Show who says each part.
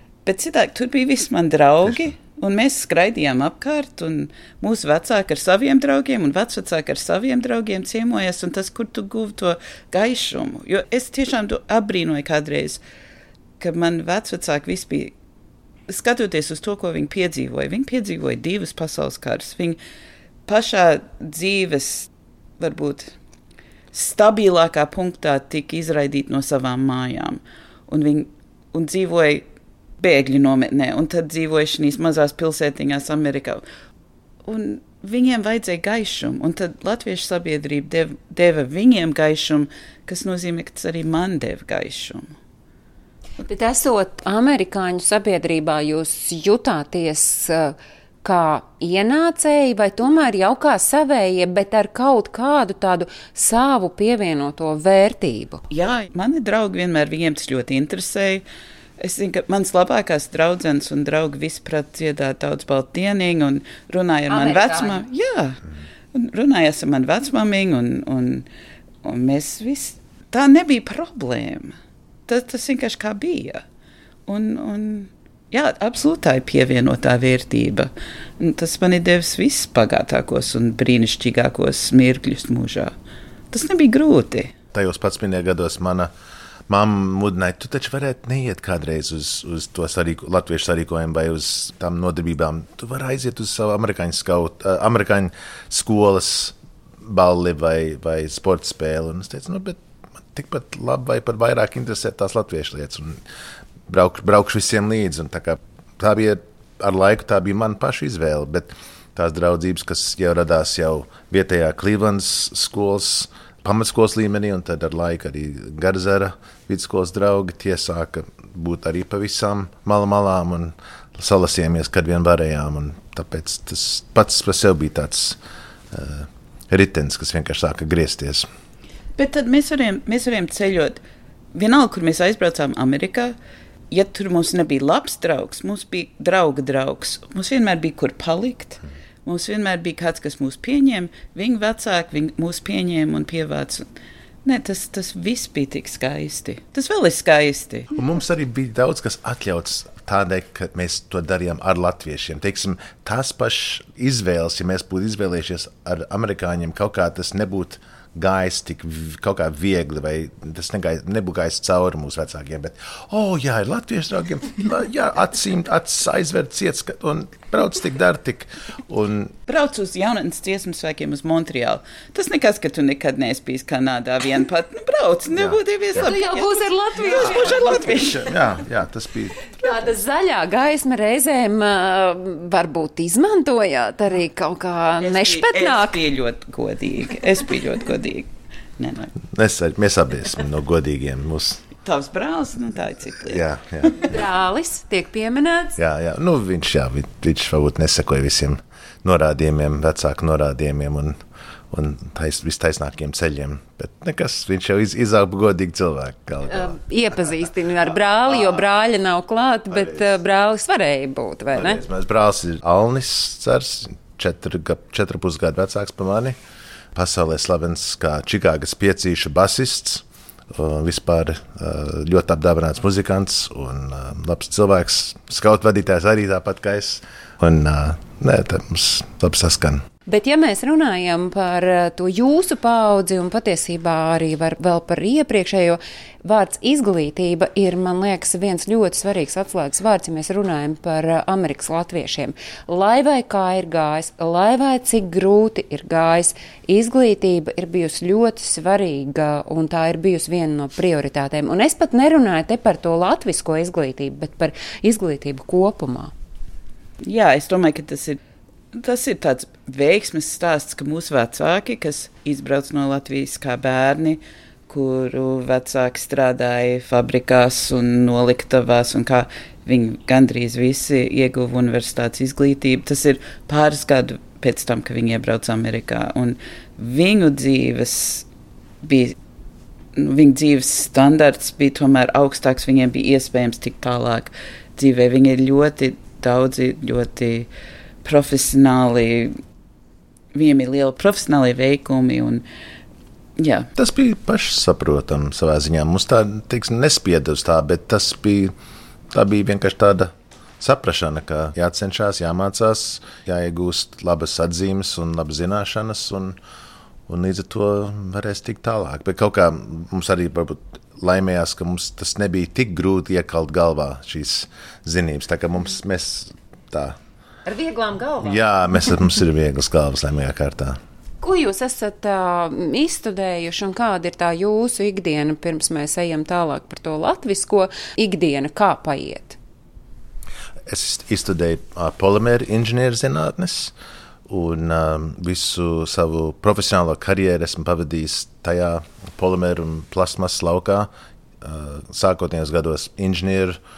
Speaker 1: bet citādi tur bija visi mani draugi. Un mēs skraidījām apkārt, un mūsu vecāki ar saviem draugiem, un vecāki ar saviem draugiem ciemojas, un tas, kur tu guvi to gaišumu. Jo es tiešām apbrīnoju kādreiz, ka man vecāki visi bija, skatoties uz to, ko viņi piedzīvoja. Viņi piedzīvoja divas pasaules karas. Viņi pašā dzīves, varbūt stabilākā punktā, tika izraidīti no savām mājām. Un viņi un dzīvoja bēgļu nometnē, un tad dzīvoja šīs mazās pilsētiņās Amerikā. Un viņiem vajadzēja gaišumu, un tad latviešu sabiedrība deva, deva viņiem gaišumu, kas nozīmē, ka tas arī man deva gaišumu.
Speaker 2: Bet esot amerikāņu sabiedrībā, jūs jutāties uh, kā ienācēji, vai tomēr jau kā savējie, bet ar kaut kādu tādu savu pievienoto vērtību?
Speaker 1: Jā, mani draugi vienmēr viņiem tas ļoti interesēja. Es zinu, ka mans labākās draudzenes un draugi vispār dziedāja daudz baltienīgi un runāja ar mani vecmāmu. Jā, un runājās ar mani vecmāmiņu un, un, un mēs visi, tā nebija problēma. Tas, tas vienkārši kā bija. Un, un Jā, absolūti tā ir pievienotā vērtība. Tas man ir devis vispagātākos un brīnišķīgākos mirkļus mūžā. Tas nebija grūti.
Speaker 3: Tajos pats minēja gados mana mamma mudināja, tu taču varētu neiet kādreiz uz, uz to sarīko, latviešu sarīkojumu vai uz tām nodarbībām. Tu vari aiziet uz savu amerikāņu, skaut, uh, amerikāņu skolas balli vai, vai sporta spēli. Un es teicu, nu, bet man tikpat labi vai pat vairāk interesē tās latviešu lietas. Un brauk, braukšu visiem līdzi. Tā, tā bija ar laiku, tā bija mana paša izvēle. Bet tās draudzības, kas jau radās jau vietējā Clevelands skolas, pamatskolas līmenī, un tad ar laiku arī Garzera vidusskolas draugi, tie sāka būt arī pavisam mala malām un salasījāmies, kad vien varējām. Tāpēc tas pats par sevi bija tāds uh, ritenis, kas vienkārši sāka griezties.
Speaker 1: Bet tad mēs varējām, mēs varējām ceļot. Vienalga, kur mēs aizbraucām Amerikā, uh, ja tur mums nebija labs draugs, mums bija drauga draugs. Mums vienmēr bija kur palikt. Mums vienmēr bija kāds, kas mūs pieņēma. Viņa vecāki viņ, mūs pieņēma un pievāca. Nē, tas, tas viss bija tik skaisti. Tas vēl ir skaisti.
Speaker 3: Un mums arī bija daudz kas atļauts tādēļ, ka mēs to darījām ar latviešiem. Teiksim, tās pašas izvēles, ja mēs būtu izvēlējušies ar amerikāņiem, kaut kā tas nebūtu gājis tik kaut kā viegli, vai tas nebūtu gājis cauri mūsu vecākiem. Bet, oh, jā, ir latviešu draugiem, la- jā, acīm acis aizver ciets, un brauc tik, dar tik. Un,
Speaker 1: Brauc uz jaunatnes dziesmu svēkiem uz Montreālu. Tas nekas, ka tu nekad neesi bijis Kanādā vien pat. Nu, brauc, nebūtu devies labi.
Speaker 2: jau būs ar latviešu.
Speaker 1: Būs ar latviešu.
Speaker 3: jā, jā, tas bija.
Speaker 2: Tāda zaļā gaisma reizēm uh, varbūt izmantojāt arī kaut kā
Speaker 1: Es
Speaker 2: nešpatnāk.
Speaker 1: biju ļoti godīgi. Es biju ļoti godīgi. Nē, nē.
Speaker 3: Es, mēs abi esam no godīgiem. Mūs,
Speaker 1: Tavs brālis, nu tā ir cita lieta.
Speaker 3: jā, jā,
Speaker 2: Brālis tiek pieminēts.
Speaker 3: jā, jā. Nu, viņš, jā, vi- viņš varbūt nesakoja visiem norādījumiem, vecāku norādījumiem un, un tais, vistaisnākiem ceļiem. Bet nekas, viņš jau iz, izauga godīgi cilvēku. galā.
Speaker 2: Um, Iepazīstinu ar brāli, jo brāļa nav klāta, bet uh, brālis varēja būt, vai ne?
Speaker 3: Mans brālis ir Alnis Cers, četru, četru pusgadu vecāks par mani. Pasaulē slavens kā Čikāgas piecīšu basists. Vispār uh, ļoti apdāvināts muzikants un uh, labs cilvēks. Skautu vadītājs arī tāpat kā es. Un, uh, nē, tā mums labi saskan.
Speaker 2: Bet, ja mēs runājam par uh, to jūsu paudzi un patiesībā arī vēl par iepriekšējo, vārds izglītība ir, man liekas, viens ļoti svarīgs atslēgas vārds, ja mēs runājam par uh, Amerikas latviešiem. Lai vai kā ir gājis, lai vai cik grūti ir gājis, izglītība ir bijusi ļoti svarīga un tā ir bijusi viena no prioritātēm. Un es pat nerunāju te par to latvisko izglītību, bet par izglītību kopumā.
Speaker 1: Jā, es domāju, ka tas ir. Tas ir tāds veiksmes stāsts, ka mūsu vecāki, kas izbrauc no Latvijas kā bērni, kuru vecāki strādāja fabrikās un noliktavās, un kā viņi gandrīz visi ieguva universitātes izglītību, tas ir pāris gadu pēc tam, kad viņi iebrauca Amerikā. Un viņu dzīves bija nu, viņa dzīves standarts bija tomēr augstāks, viņiem bija iespējams tik tālāk dzīvē. Viņi ir ļoti daudzi, ļoti profesionāli, viņiem ir liela profesionāli veikumi. Un, jā,
Speaker 3: Tas bija pašsaprotami savā ziņā. Mums tā teiksim, nespieda uz tā, bet tas bija, tā bija vienkārši tāda saprāšana, ka jācenšas, jāmācās, jāiegūst labas atzīmes un labas zināšanas, un, un līdz ar to varēs tikt tālāk. Bet kaut kā mums arī varbūt laimējās, ka mums tas nebija tik grūti iekalt galvā šīs zinības. Tā kā mums mēs tā.
Speaker 2: Ar vieglām galvām.
Speaker 3: Jā, mēs, mums ir vieglas galvas laimīgā kārtā.
Speaker 2: Ko jūs esat uh, izstudējuši un kāda ir tā jūsu ikdiena, pirms mēs ejam tālāk par to latvisko ikdienu, kā paiet?
Speaker 3: Es izstudēju uh, polimēru inženierzinātnes, un um, visu savu profesionālo karjeru esmu pavadījis tajā polimēru un plasmasas laukā, uh, sākotnējos gados inženieru